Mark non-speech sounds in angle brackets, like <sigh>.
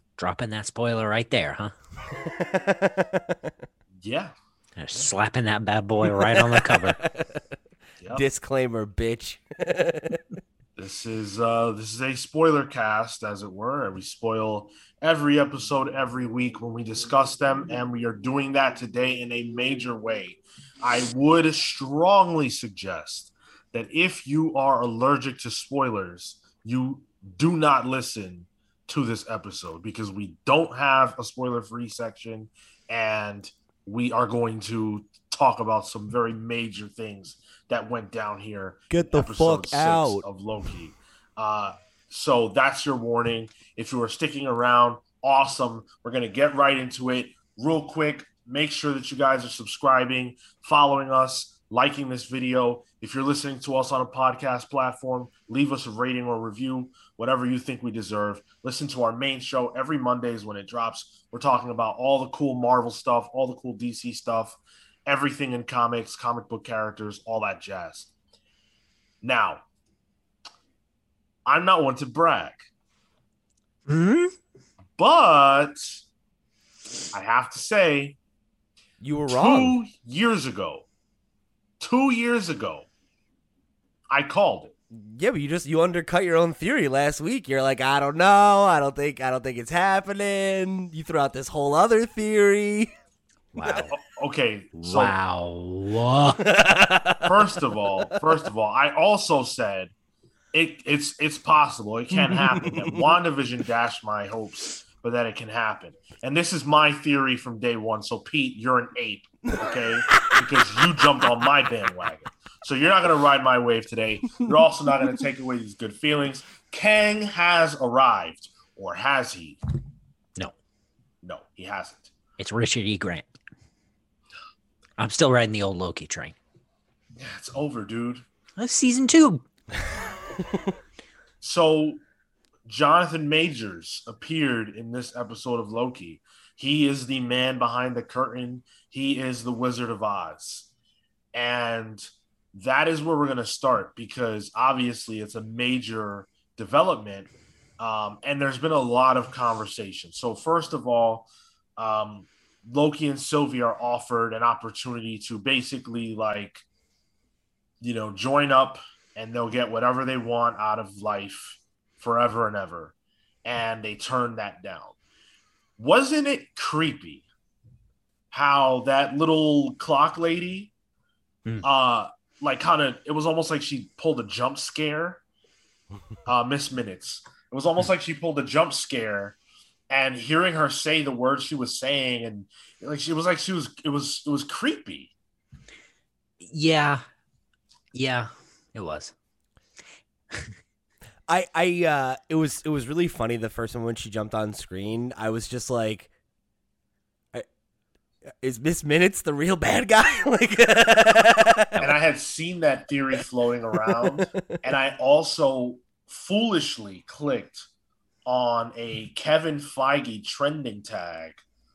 Dropping that spoiler right there, huh? <laughs> Yeah. Just slapping that bad boy <laughs> right on the cover. Yep. Disclaimer, bitch. <laughs> This is uh this is a spoiler cast, as it were, and we spoil every episode every week when we discuss them, and we are doing that today in a major way. I would strongly suggest that if you are allergic to spoilers, you do not listen to this episode because we don't have a spoiler-free section, and we are going to talk about some very major things that went down here Get the fuck out. of Loki. Uh, so that's your warning. If you are sticking around, awesome. We're gonna get right into it real quick. Make sure that you guys are subscribing, following us, liking this video. If you're listening to us on a podcast platform, leave us a rating or review, whatever you think we deserve. Listen to our main show every Mondays when it drops. We're talking about all the cool Marvel stuff, all the cool DC stuff, everything in comics, comic book characters, all that jazz. Now, I'm not one to brag, Hmm? but I have to say, You were wrong. two years ago, two years ago, I called it. Yeah, but you just you undercut your own theory last week. You're like, I don't know, I don't think I don't think it's happening. You threw out this whole other theory. Wow. <laughs> Okay, so wow. first of all, first of all, I also said it, it's it's possible, it can't happen. <laughs> WandaVision dashed my hopes, but that it can happen. And this is my theory from day one. So Pete, you're an ape, okay? <laughs> because you jumped on my bandwagon. So you're not gonna ride my wave today. You're also not gonna take away these good feelings. Kang has arrived, or has he? No. No, he hasn't. It's Richard E. Grant. I'm still riding the old Loki train. Yeah, it's over, dude. That's season two. So, Jonathan Majors appeared in this episode of Loki. He is the man behind the curtain. He is the Wizard of Oz. And that is where we're going to start because obviously it's a major development. Um, and there's been a lot of conversation. So, first of all, um, Loki and Sylvie are offered an opportunity to basically, like, you know, join up and they'll get whatever they want out of life forever and ever. And they turned that down. Wasn't it creepy how that little clock lady, Hmm. uh, like kind of, it was almost like she pulled a jump scare, <laughs> uh, Miss Minutes. It was almost like she pulled a jump scare, and hearing her say the words she was saying, and like she was like she was, it was, it was creepy. Yeah. Yeah, it was. <laughs> I I uh it was it was really funny the first time when she jumped on screen. I was just like is Miss Minutes the real bad guy? <laughs> like and I had seen that theory floating around, <laughs> and I also foolishly clicked on a Kevin Feige trending tag